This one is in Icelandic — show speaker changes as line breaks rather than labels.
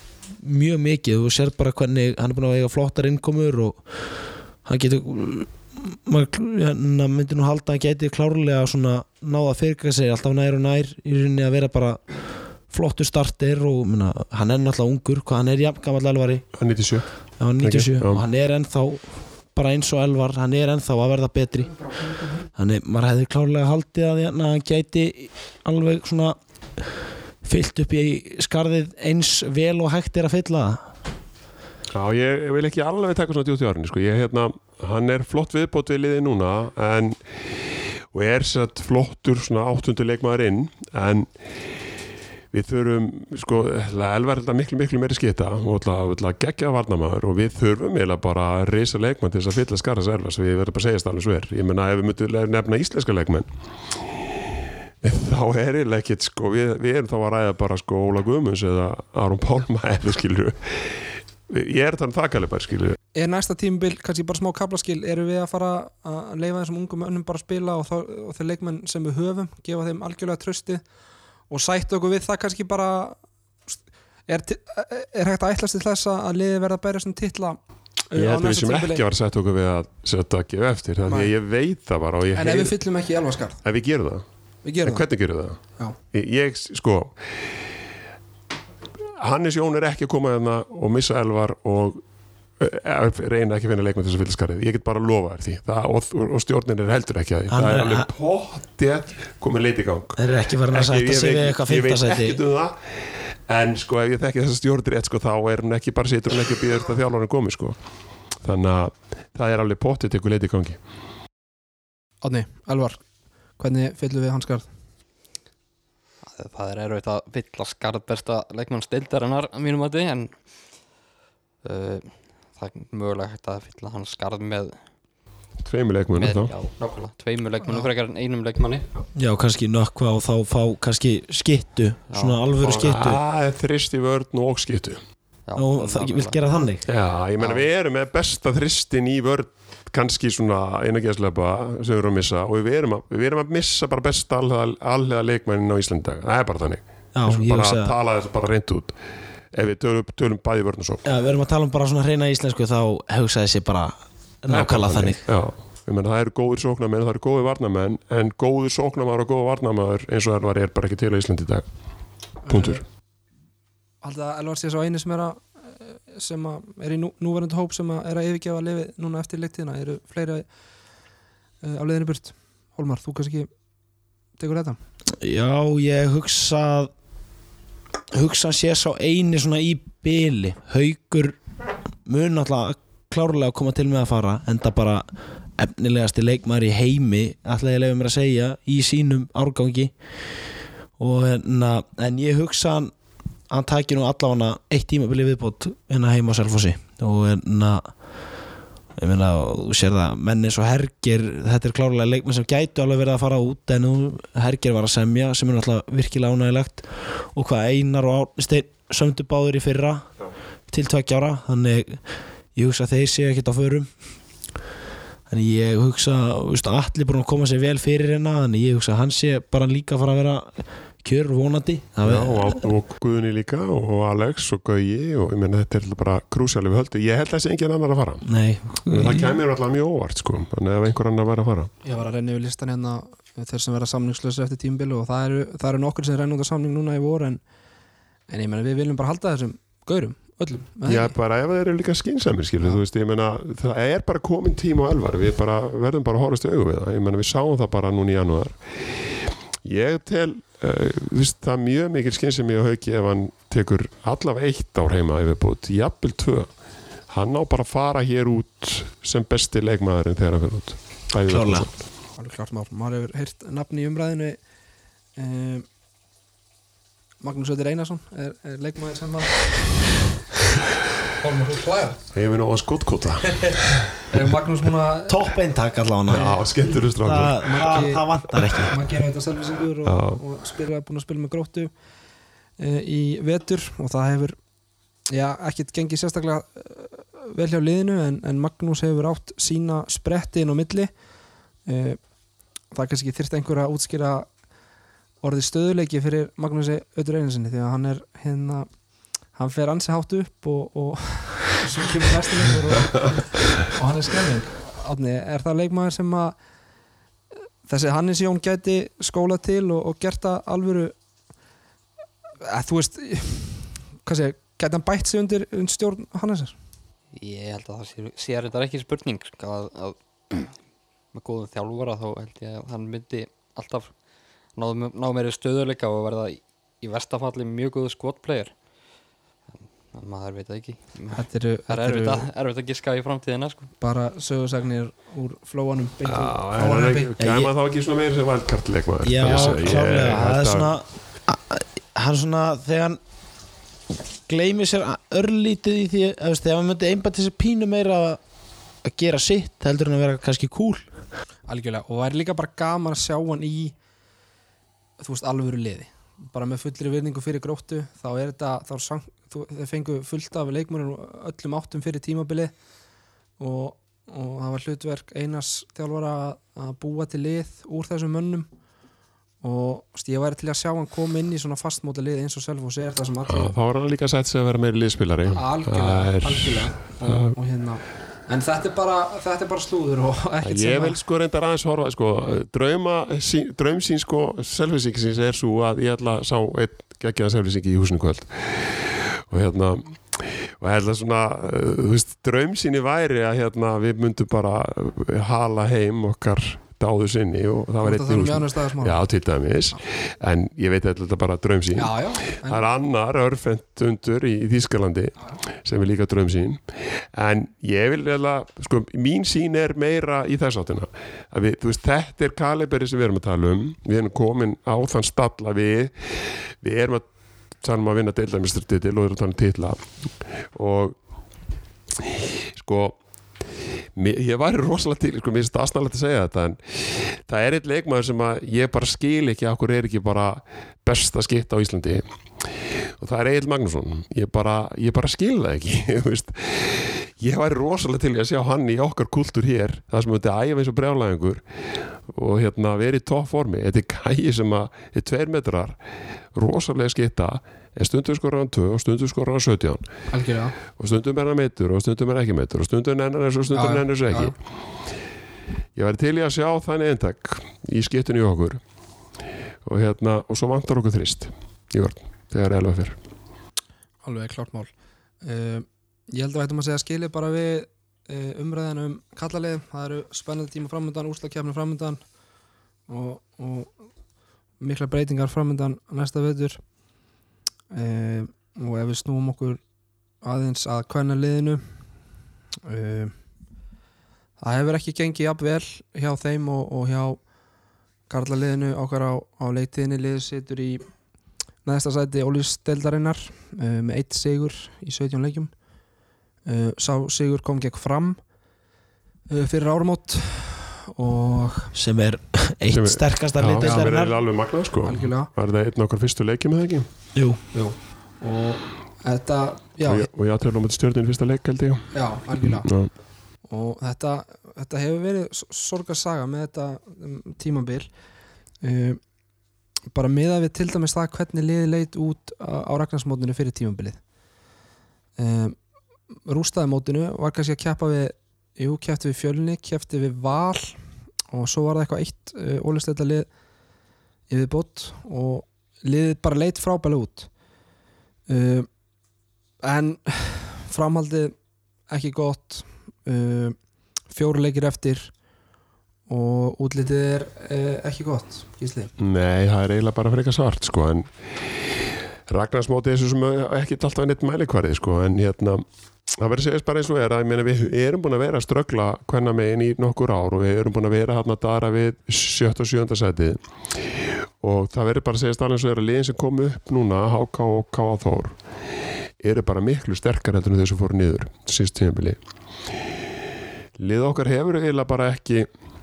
mjög mikið. Og sér bara hvernig hann er búin að eiga flottar innkomur og hann getur maður hérna, myndi nú halda að hann gæti klárlega svona náða fyrirkvæða sig alltaf nær og nær í rauninni að vera bara flottur starter og minna, hann er náttúrulega ungur hann er jafn gammal elvari.
Það er 97
Hann er 97
já.
og hann er ennþá bara eins og Elvar, hann er ennþá að verða betri þannig maður hefði klárlega haldið að hérna, hann gæti alveg svona fyllt upp í skarðið eins vel og hægt er að fylla það
Já, ég, ég vil ekki alveg taka svona djúti árinni sko. ég, hérna, hann er flott viðbót við liði núna en, og er satt flottur svona áttundu leikmaður inn en við þurfum sko, elvar er þetta miklu miklu meiri skita og gegja varnamaður og við þurfum eiginlega bara að reysa leikmann til þess að fylla skarra servas við verðum bara að segja alveg sver ég menna ef við myndum nefna íslenska leikmenn þá er eiginlega ekkit sko, við, við erum þá að ræða bara sko Óla Guðmunds eða Aron Pálma eða skilur ég er þannig þakkalið bara skilur
er næsta tímabil kannski bara smá kaplaskil eru við að fara að leifa þessum ungum önnum bara að spila og, þá, og og sætt okkur við það kannski bara er, er hægt að ætlast til þess að liði verða að bæra svona titla uh,
Ég held að við sem ekki var að setja okkur við að setja að gefa eftir þannig að ég veit það bara
en ef við fyllum ekki í elvaskarð
ef við gerum það,
við
en
gerum það.
hvernig gerum við það? Ég, ég sko Hannes Jón er ekki að koma þarna og missa elvar og reyna ekki að finna leikmenn til þess að fylla skarið. Ég get bara að lofa þér því. Það, og, og stjórnin er heldur ekki að því. Það er alveg pottið komið leiti í gang.
Þeir eru ekki verið að sætta sig við eitthvað
ég veit ekkert um það. En sko ef ég þekki þessa stjórnir rétt sko þá er hún ekki bara situr hún ekki að býða þetta þjálfarinn komi sko. Þannig að það er alveg pottið til leiti í gangi.
Átni, Elvar, hvernig fyllum við hans skarð?
það, er erfitt að fylla skarð besta leikmann stildarinnar mínum að en uh, það er mögulega hægt að fylla hann skarð með,
tveimur leikmunum
með
þá.
já, nákvæmlega, tveimur leikmannum frekar en einum leikmanni.
Já, kannski nökkva og þá fá kannski skittu, svona alvöru skittu.
Það er þrist í vörn og skittu.
Já,
og það vil gera þannig.
Já, ég menna
Já.
við erum með besta þristin í vörn kannski svona einagæslepa sem við erum að missa. Og við erum að, við erum að missa bara besta allega leikmannin á Íslandi í dag. það er bara þannig.
Já,
bara að tala þessu bara reynd út ef við tölum, tölum bæði vörn og svo
Já, við erum að tala um bara svona hreina íslensku þá hugsaði sér bara nákvæmlega þannig.
Já, ég menna það eru góðir sóknarmenn það eru góðir varnarmenn en góðir sóknarmar og góðir varnarmar eins og það er bara ekki til á Íslandi í dag. Punktur.
Haldið að Elvar sé svo eini sem er að eh, sem að er í nú, núverandi hóp sem að er að yfirgefa lifið núna eftir leiktíðina. Eru fleiri uh, á leiðinu burt? Hólmar, þú kannski tekur þetta?
Já, ég hugsa hugsa sé sá eini svona í byli haugur mun alltaf klárlega að koma til með að fara enda bara efnilegasti leikmaður í heimi ætla ég leifa mér að segja í sínum árgangi. Og hérna, en ég hugsa hann hann tækir nú allavega eitt tímabili viðbót hérna heima á Selfossi. Og hérna ég meina, þú sér það, menn eins og Hergir þetta er klárlega leikmenn sem gætu alveg verið að fara út en nú Hergir var að semja sem er náttúrulega virkilega ánægilegt og hvað Einar og Árni Steinn sömdu báður í fyrra til tveggjára þannig ég hugsa að þeir séu ekkert á förum. Þannig ég hugsa veist, allir búin að koma sér vel fyrir hérna þannig ég hugsa að hann sé bara líka að fara að vera kjör vonandi. Það
Já, og, og Guðni líka og Alex og Gauji og ég menna þetta er bara krúsjali við höldu, ég held að þessi engin annar að fara.
Nei,
það kemur alltaf mjög óvart sko þannig ef einhver annar væri að fara.
Ég var að renna yfir listan hérna þeir sem vera samningslösi eftir tímbil og það eru, það eru nokkur sem renna út af samning núna í vor en, en ég meina við viljum bara halda þessum gaurum, öllum það
Já, bara ef þeir eru líka skynsamir skilur, þú veist, ég meina, það er bara komin tíma á elvar, við bara verðum bara að horfast í augu við það, ég meina, við sáum það bara núna í janúar. Ég tel veist, það er mjög mikil skynsemi á hauki ef hann tekur allavega eitt ár heima yfirbútt, jafnvel tvö. Hann á bara að fara hér út sem besti leikmaðurinn þegar hann fyrir út.
Alveg klart mál, maður hefur heyrt nafni í umræðinu. Um, Magnús Öður Einarsson er, er leikmaður sem að Hólmar, þú klæða
Ég hef nú á skottkóta.
Magnús múin að
topp eintak allavega.
Já, skemmtur þú strákur.
Það, vantar ekki.
maður gera þetta selvisingur og, og spila, búin að spila með gróttu e, í vetur og það hefur já, ekkert gengið sérstaklega uh, vel hjá liðinu en, en Magnús hefur átt sína spretti inn á milli. E, það er kannski þyrst einhver að útskýra orðið stöðuleiki fyrir Magnúsi Öður Einarsinni því að hann er hérna hann fer ansi hátt upp og, og og, og hann er skemming er það leikmaður sem að þessi Hannes Jón gæti skóla til og, gert það alvöru að þú veist segja, gæti hann bætt sig undir, undir stjórn Hannesar?
Ég held að það sé, sé þetta ekki spurning sko, að, að með góðum þjálfara þá held ég að hann myndi alltaf ná, ná meiri stöðuleika og verða í, vestafalli mjög góðu skotplayer. en maður veit það ekki.
Þetta eru,
það er erfitt erfitt að giska í framtíðina sko.
bara sögursagnir úr flóanum
gæma þá ekki svona meira sem valdkartleikmaður
Já, klálega, það er svona hann svona, þegar hann gleymir sér örlítið í því, að veist, þegar hann myndi einbætt þessi pínu meira að gera sitt heldur en að vera kannski cool.
Algjörlega og það er líka bara gaman að sjá hann í þú veist alvöru liði. Bara með fullri virðingu fyrir gróttu þá er þetta, þá er þeir fengu fullt af leikmörnum öllum áttum fyrir tímabili og, og það var hlutverk Einars þjálfara að, búa til lið úr þessum mönnum. Og veist, ég væri til að sjá hann koma inn í svona fastmóta lið eins og Selfoss er það sem allir
þá er hann líka sett sig að vera meiri liðspilari.
Algjörlega,
er-
algjörlega. Og, og hérna en þetta er bara, þetta er bara slúður og ekkert
Ég vil sko reyndar aðeins horfa sko, draum sín sko selvisíkisins er svo að ég ætla að sá einn geggjaða selvisíki í húsinu kvöld og hérna og að svona, uh, þú veist, draum síni væri að hérna við myndum bara uh, hala heim okkar dáðu sinni og það var
mjög staðar
Já, til dæmis, en ég veit þetta bara draum sín.
Já, já.
Það er annar örfend undur í, Þýskalandi sem er líka draum sín. En ég vil eða, sko, mín sín er meira í þess áttina. Við, veist, þetta er kaliberi sem við erum að tala um. Við erum komin á þann stalla við við erum að tala um að vinna deildamistrititil og að tala um titla. Og sko ég væri rosalega til, sko, mér finnst það aðstæðanlegt að segja þetta en það er eitt leikmaður sem að ég bara skil ekki okkur er ekki bara besta skitt á Íslandi. Og það er Egil Magnússon. Ég bara, ég bara skil það ekki veist. Ég væri rosalega til að sjá hann í okkar kultúr hér það sem þetta æfa eins og brjálæðingur og hérna verið í topp formi þetta er gæi sem að er tveir metrar rosalega skitta en stundum skorur hann 2 og stundum skorur hann 17
algjörlega.
Og stundum er hann meitur og stundum er ekki meitur og stundum nennar þessu og stundum
Já,
nennar þessu
já.
ekki. Ég væri til í að sjá þannig eintak í skiptinu í okkur. Og hérna og svo vantar okkur þrist í vörn þegar elva fyrr
alveg klart mál. Uh, ég held að við ættum að segja skilið bara við uh, umræðan um kallalið það eru spennandi tíma framöndan, úslakefni framöndan og, og mikla breytingar framöndan næsta veitur uh, og ef við snúum okkur aðeins að kvæna liðinu uh, það hefur ekki gengið jafn vel hjá þeim og, og hjá karlaliðinu. Okkar á, á leiktiðinni liður situr í neðsta sæti Ólísdeldarinnar uh, með eitt sigur í 17 leikjum. Uh, sá sigur kom gegn fram uh, fyrir áramót og
sem er eitt
Sem er-
sterkasta
Já, sem er alveg magnað sko.
Algjörlega.
Var það einn okkar fyrstu leikjum eða ekki?
Jú,
Jú. og þetta já,
og ég, ég aðtrefla mæti stjórnin fyrsta leik held ég.
Já, algjörlega. Og þetta, þetta hefur verið sorgarsaga með þetta um, tímabil. Uh, bara miða við til dæmis það hvernig liði leit út á, á Ragnarsmótinu fyrir tímabilið. Um, rústaði mótinu var kannski að keppa við jú, keppti við fjölni, keppti við val og svo var það eitthvað eitt uh, ólistleita lið yfir bót og liðið bara leit frábælega út. Uh, en framhaldið ekki gott uh, fjóru leikir eftir og útlitið er uh, ekki gott gísli.
Nei, það er eiginlega bara frekar svart sko en Ragnarsmóti er svo sem ekki alltaf neitt mælikvarði sko en hérna það verður segjast bara eins og er að meina við erum búin að vera að ströggla hvenna megin í nokkur ár og við erum búin að vera hann að dara við sjött og sjönda setið og það verður bara að segjast alveg eins og er að liðin sem kom upp núna HK og K.A. Þór eru bara miklu sterkar heldur en þessu fóru niður síst tímabili lið okkar hefur eiginlega bara ekki